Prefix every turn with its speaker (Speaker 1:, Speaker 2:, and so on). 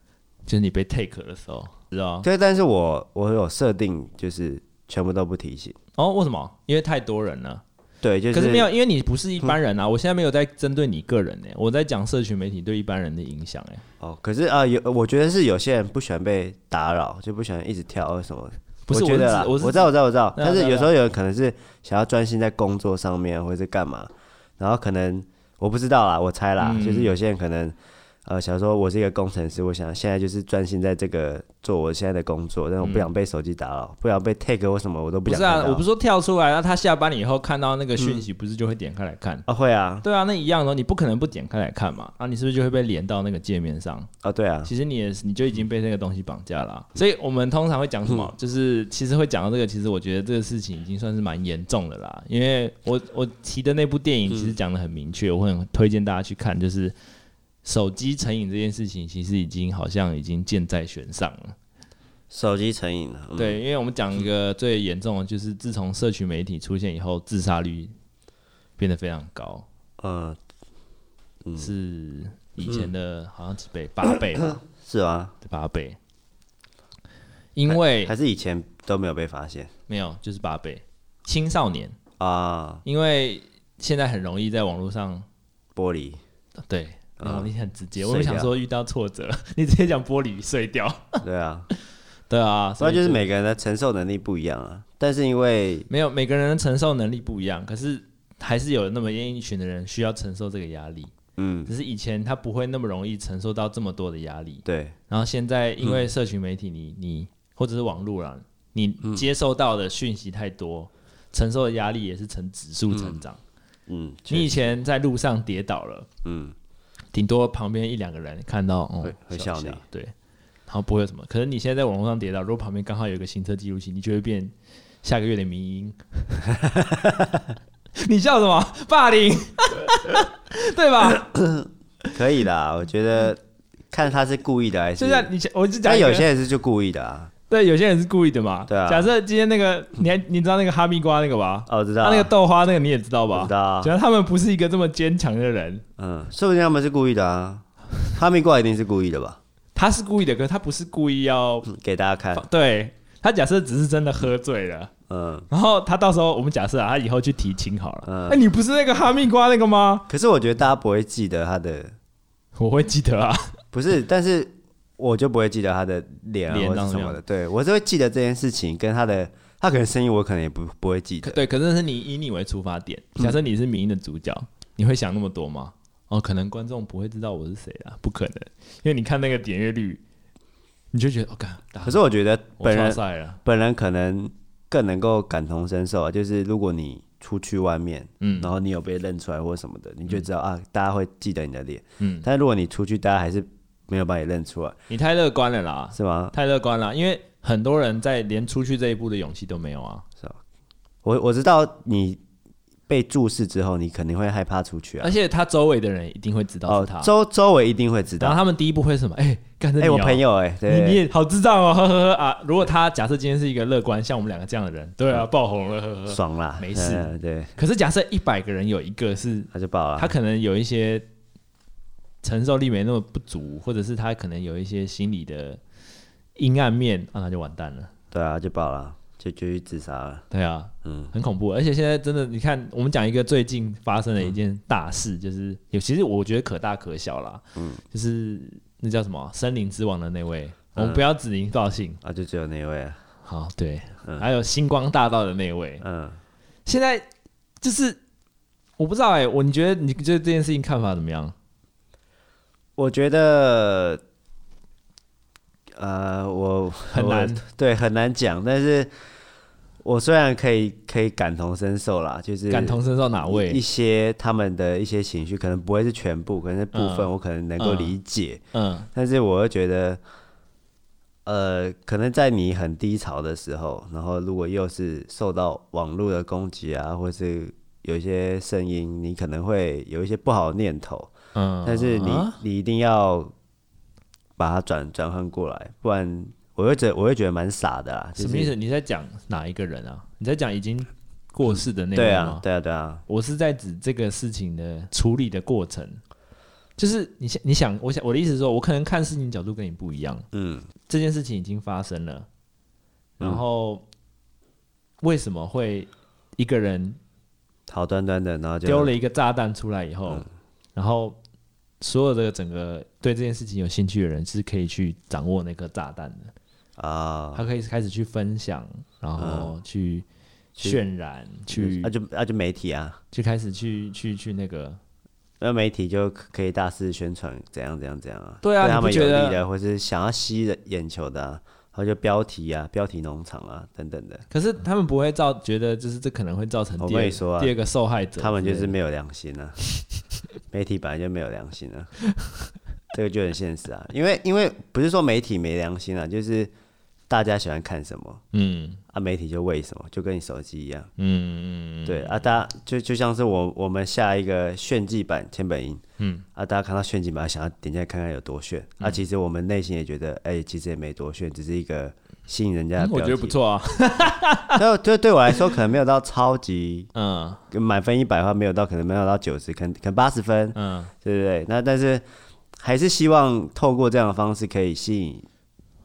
Speaker 1: 就是你被 take 的时候，知道？
Speaker 2: 对，但是我我有设定，就是全部都不提醒。
Speaker 1: 哦，为什么？因为太多人了。
Speaker 2: 对，就是
Speaker 1: 可是没有，因为你不是一般人啊。我现在没有在针对你个人呢、欸我在讲社群媒体对一般人的影响哎、
Speaker 2: 哦。可是啊、有我觉得是有些人不喜欢被打扰，就不喜欢一直跳啊或什么。
Speaker 1: 不是
Speaker 2: 我觉
Speaker 1: 我是
Speaker 2: 得
Speaker 1: 指
Speaker 2: 啦，
Speaker 1: 我
Speaker 2: 我
Speaker 1: 是
Speaker 2: 知道，我知道，我知道。
Speaker 1: 对啊
Speaker 2: 但是
Speaker 1: 对啊
Speaker 2: 有时候有人可能是想要专心在工作上面，或者是干嘛，然后可能我不知道啦，我猜啦，
Speaker 1: 嗯
Speaker 2: 就是有些人可能呃想说，我是一个工程师，我想现在就是专心在这个做我现在的工作，但我不想被手机打扰，不想被 take 或什么，我都不
Speaker 1: 嗯不
Speaker 2: 想
Speaker 1: 是
Speaker 2: 看
Speaker 1: 啊，
Speaker 2: 到。
Speaker 1: 我不是说跳出来，那他下班以后看到那个讯息，不是就会点开来看？
Speaker 2: 啊，会啊，
Speaker 1: 对啊，那一样的，你不可能不点开来看嘛。啊，你是不是就会被连到那个界面上？
Speaker 2: 啊，对啊，
Speaker 1: 其实你也是，你就已经被那个东西绑架了啊、所以我们通常会讲什
Speaker 2: 嗯
Speaker 1: 么？就是其实会讲到这个，其实我觉得这个事情已经算是蛮严重的啦。因为我我提的那部电
Speaker 2: 嗯
Speaker 1: 影其实讲的很明确，我会很推荐大家去看，就是手机成瘾这件事情，其实已经好像已经箭在弦上了。
Speaker 2: 手机成瘾了。嗯，
Speaker 1: 对，因为我们讲一个最严重的，就是自从社群媒体出现以后，自杀率变得非常高，
Speaker 2: 嗯，
Speaker 1: 是以前的好像几 倍，八倍吧，
Speaker 2: 是啊，
Speaker 1: 八倍。因为
Speaker 2: 还是以前都没有被发现
Speaker 1: 没有，就是八倍青少年，
Speaker 2: 啊？
Speaker 1: 因为现在很容易在网络上
Speaker 2: 玻璃
Speaker 1: 对。然后你很直接，
Speaker 2: 嗯碎
Speaker 1: 我就想
Speaker 2: 掉
Speaker 1: 说遇到挫折， 你直接讲玻璃碎掉。
Speaker 2: 对啊，
Speaker 1: 对啊，
Speaker 2: 所以就是
Speaker 1: 就
Speaker 2: 每个人的承受能力不一样啊。但是因为
Speaker 1: 没有每个人的承受能力不一样，可是还是有那么一群的人需要承受这个压力。
Speaker 2: 嗯，
Speaker 1: 只是以前他不会那么容易承受到这么多的压力，
Speaker 2: 对
Speaker 1: 然后现在因为社群媒体你，
Speaker 2: 嗯
Speaker 1: 你或者是网络啦，你接收到的讯息太多，承受的压力也是呈指数成长。
Speaker 2: 嗯，
Speaker 1: 你以前在路上跌倒了，
Speaker 2: 嗯
Speaker 1: 顶多旁边一两个人看到，哦、
Speaker 2: 会会
Speaker 1: 笑
Speaker 2: 笑你
Speaker 1: 一下对，然后不会有什么。可是你现在在网络上跌倒，如果旁边刚好有一个行车记录器，你就会变下个月的迷 音。你笑什么？霸凌，对吧？
Speaker 2: 可以啦。我觉得看他是故意的还是
Speaker 1: 就，像你前，我就讲
Speaker 2: 但
Speaker 1: 一个
Speaker 2: 有些人是就故意的啊。
Speaker 1: 对，有些人是故意的嘛。
Speaker 2: 对啊
Speaker 1: 假设今天那个，你还你知道那个哈密瓜那个吧？
Speaker 2: 哦，我知
Speaker 1: 他、
Speaker 2: 道啊，
Speaker 1: 那个豆花那个你也知道
Speaker 2: 我
Speaker 1: 吧？
Speaker 2: 知道啊
Speaker 1: 只要他们不是一个这么坚强的人，
Speaker 2: 嗯，说不定他们是故意的啊，哈密瓜一定是故意的吧？
Speaker 1: 他是故意的，可是他不是故意要。
Speaker 2: 嗯给大家看，
Speaker 1: 对他假设只是真的喝醉了，
Speaker 2: 嗯，
Speaker 1: 然后他到时候我们假设啊，他以后去提亲好了。哎、
Speaker 2: 嗯
Speaker 1: 你不是那个哈密瓜那个吗？
Speaker 2: 可是我觉得大家不会记得他的，
Speaker 1: 我会记得啊。
Speaker 2: 不是，但是我就不会记得他的脸啊
Speaker 1: 脸
Speaker 2: 或
Speaker 1: 长
Speaker 2: 者
Speaker 1: 什
Speaker 2: 什
Speaker 1: 么样
Speaker 2: 么的，对我只会记得这件事情跟他的，他可能声音我可能也不不会记
Speaker 1: 可
Speaker 2: 得，
Speaker 1: 对，可是是你以你为出发点，假设你是名义的主角，你会想那么多吗？哦，可能观众不会知道我是谁啦，不可能，因为你看那个点阅率，你就觉得，哦，干，打
Speaker 2: 可是我觉得
Speaker 1: 我
Speaker 2: 本
Speaker 1: 超啊
Speaker 2: 人
Speaker 1: 赛了，
Speaker 2: 本人可能更能够感同身受啊，就是如果你出去外面，
Speaker 1: 嗯
Speaker 2: 然后你有被认出来或什么的，你就知道、啊，大家会记得你的脸。
Speaker 1: 嗯，
Speaker 2: 但如果你出去，大家还是没有把你认出来，
Speaker 1: 你太乐观了啦，
Speaker 2: 是吗？
Speaker 1: 太乐观了，因为很多人在连出去这一步的勇气都没有啊，
Speaker 2: 我我知道你被注视之后，你肯定会害怕出去啊
Speaker 1: 而。且他周围的人一定会哎知道
Speaker 2: 哦
Speaker 1: 是他，，
Speaker 2: 周周围一定会知
Speaker 1: 然后
Speaker 2: 道。
Speaker 1: 他们第一步会是什么？哎，干这
Speaker 2: 哎、我朋。友哎、
Speaker 1: 你
Speaker 2: 对
Speaker 1: 你也好智障哦，呵呵呵啊！如果他假设今天是一个乐观，像我们两个这样的人，对
Speaker 2: 嗯
Speaker 1: 啊，爆红了，呵呵呵。
Speaker 2: 爽啦，
Speaker 1: 没事
Speaker 2: 嗯对，
Speaker 1: 可是假设一百个人有一个是
Speaker 2: 他就爆了。
Speaker 1: 他可能有一些承受力没那么不足，或者是他可能有一些心理的阴暗面，啊，那就完蛋了。
Speaker 2: 对啊，就爆了，就就去自杀了。
Speaker 1: 对啊，
Speaker 2: 嗯，
Speaker 1: 很恐怖。而且现在真的，你看，我们讲一个最近发生的一件大事，就是有其实我觉得可大可小啦。嗯，就是那叫什么啊《森林之王》的那位，
Speaker 2: 嗯
Speaker 1: 我们不要指名道姓。
Speaker 2: 啊，就只有那一位啊。
Speaker 1: 好，对，
Speaker 2: 嗯
Speaker 1: 还有星光大道的那位，
Speaker 2: 嗯，
Speaker 1: 现在就是我不知道哎、我你觉得你对这件事情看法怎么样？
Speaker 2: 我觉得，呃，我
Speaker 1: 很难，
Speaker 2: 我对，很难讲。但是，我虽然可以可以感同身受啦，就是
Speaker 1: 感同身受哪位
Speaker 2: 呃一？些他们的一些情绪，可能不会是全部，可能是部分，
Speaker 1: 嗯
Speaker 2: 我可能能够
Speaker 1: 嗯
Speaker 2: 理解。
Speaker 1: 嗯
Speaker 2: 但是，我又觉得，呃，可能在你很低潮的时候，然后如果又是受到网络的攻击啊，或是有一些声音，你可能会有一些不好的念头。
Speaker 1: 嗯，
Speaker 2: 但是你、
Speaker 1: 啊
Speaker 2: 你一定要把它转转换过来，不然我会觉得我会觉得蛮傻的啦。就是
Speaker 1: 什么意思？？你在讲哪一个人啊？你在讲已经过世的那个
Speaker 2: 对
Speaker 1: 人哦
Speaker 2: 啊
Speaker 1: 吗，？
Speaker 2: 对啊，对啊，
Speaker 1: 我是在指这个事情的处理的过程。就是你想，你想，我想我的意思是说，我可能看事情角度跟你不一样。
Speaker 2: 嗯，
Speaker 1: 这件事情已经发生了，然
Speaker 2: 嗯
Speaker 1: 后、为什么会一个人
Speaker 2: 好端端的，然后就
Speaker 1: 丢了一个炸弹出来以后，然后所有的整个对这件事情有兴趣的人是可以去掌握那颗炸弹的。
Speaker 2: 啊，
Speaker 1: 他可以开始去分享，然后嗯去渲染，去呃
Speaker 2: 那就那就媒体啊，
Speaker 1: 去开始去去去那个，
Speaker 2: 那媒体就可可以大肆宣传怎样怎样怎样啊，
Speaker 1: 对啊你
Speaker 2: 他
Speaker 1: 不
Speaker 2: 们有
Speaker 1: 觉得
Speaker 2: 利的，或是想要吸人眼球的、啊，然后就标题啊、标题农场啊等等的，
Speaker 1: 可是他们哦不会造，觉得就是这可能会造成
Speaker 2: 我
Speaker 1: 第
Speaker 2: 跟
Speaker 1: 二
Speaker 2: 你说啊
Speaker 1: 第二个受害者之类的，
Speaker 2: 他们就是没有良心啊， 媒体本来就没有良心啊， 这个就很现实啊。因为因为不是说媒体没良心啊，就是大家喜欢看什么
Speaker 1: 嗯
Speaker 2: 啊，媒体就喂什么，就跟你手机一样。
Speaker 1: 嗯嗯
Speaker 2: 对啊，大家就就像是我我们下一个炫技版千本樱，
Speaker 1: 嗯，
Speaker 2: 啊，大家看到炫技版想要点进来看看有多炫，啊，其实我们内心也觉得，哎、其实也没多炫，只是一个吸引人家的
Speaker 1: 嗯，
Speaker 2: 标
Speaker 1: 我
Speaker 2: 题。
Speaker 1: 觉得不。错啊，
Speaker 2: 但 对对我来说，可能没有到超级
Speaker 1: 嗯
Speaker 2: 满分一百的话，没有到可能没有到九十，可能可能八十分，
Speaker 1: 嗯，
Speaker 2: 对对对，那但是还是希望透过这样的方式可以吸引